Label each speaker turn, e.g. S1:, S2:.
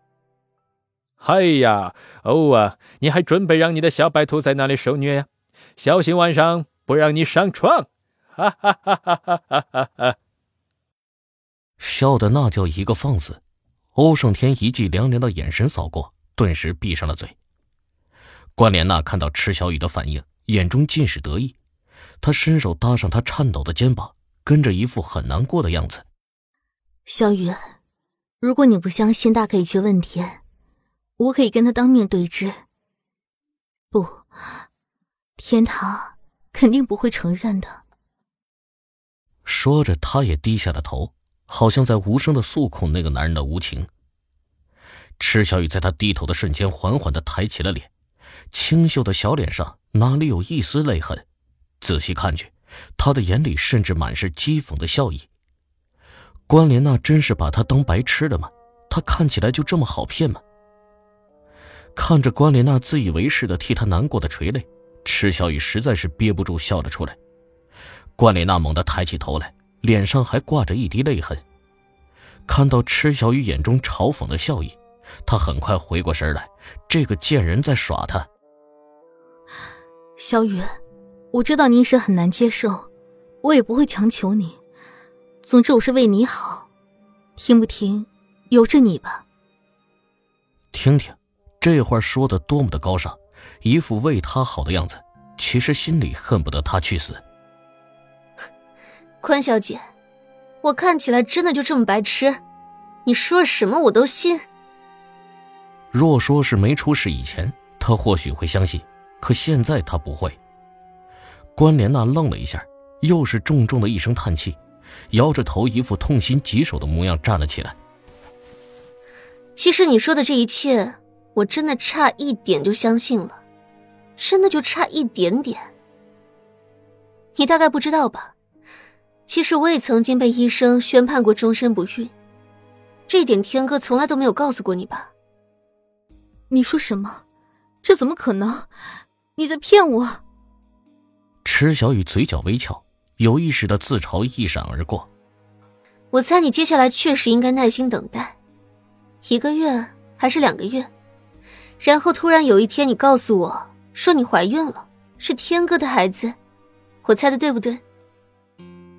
S1: 哎呀，欧啊，你还准备让你的小白兔在那里受虐呀？小心晚上不让你上床！哈哈哈哈哈哈哈！
S2: 笑的那叫一个放肆。欧胜天一记凉凉的眼神扫过，顿时闭上了嘴。关莲娜看到池小雨的反应，眼中尽是得意。她伸手搭上他颤抖的肩膀，跟着一副很难过的样子。
S3: 小雨，如果你不相信，大可以去问天，我可以跟他当面对质。不，天堂肯定不会承认的。
S2: 说着，他也低下了头，好像在无声的诉苦那个男人的无情。池小雨在他低头的瞬间，缓缓的抬起了脸。清秀的小脸上哪里有一丝泪痕？仔细看去，他的眼里甚至满是讥讽的笑意。关莲娜真是把他当白痴了吗？他看起来就这么好骗吗？看着关莲娜自以为是的替他难过的垂泪，池小雨实在是憋不住笑了出来。关莲娜猛地抬起头来，脸上还挂着一滴泪痕。看到池小雨眼中嘲讽的笑意。他很快回过神来，这个贱人在耍他。
S3: 小雨，我知道你一时很难接受，我也不会强求你。总之，我是为你好，听不听，由着你吧。
S2: 听听，这话说的多么的高尚，一副为他好的样子，其实心里恨不得他去死。
S4: 关小姐，我看起来真的就这么白痴？你说什么我都信。
S2: 若说是没出事以前，他或许会相信，可现在他不会。关莲娜愣了一下，又是重重的一声叹气，摇着头，一副痛心疾首的模样，站了起来。
S4: 其实你说的这一切，我真的差一点就相信了，真的就差一点点。你大概不知道吧？其实我也曾经被医生宣判过终身不孕，这点天哥从来都没有告诉过你吧？
S3: 你说什么？这怎么可能？你在骗我！
S2: 池小雨嘴角微翘，有意识的自嘲一闪而过。
S4: 我猜你接下来确实应该耐心等待，一个月还是两个月？然后突然有一天，你告诉我说你怀孕了，是天哥的孩子，我猜的对不对？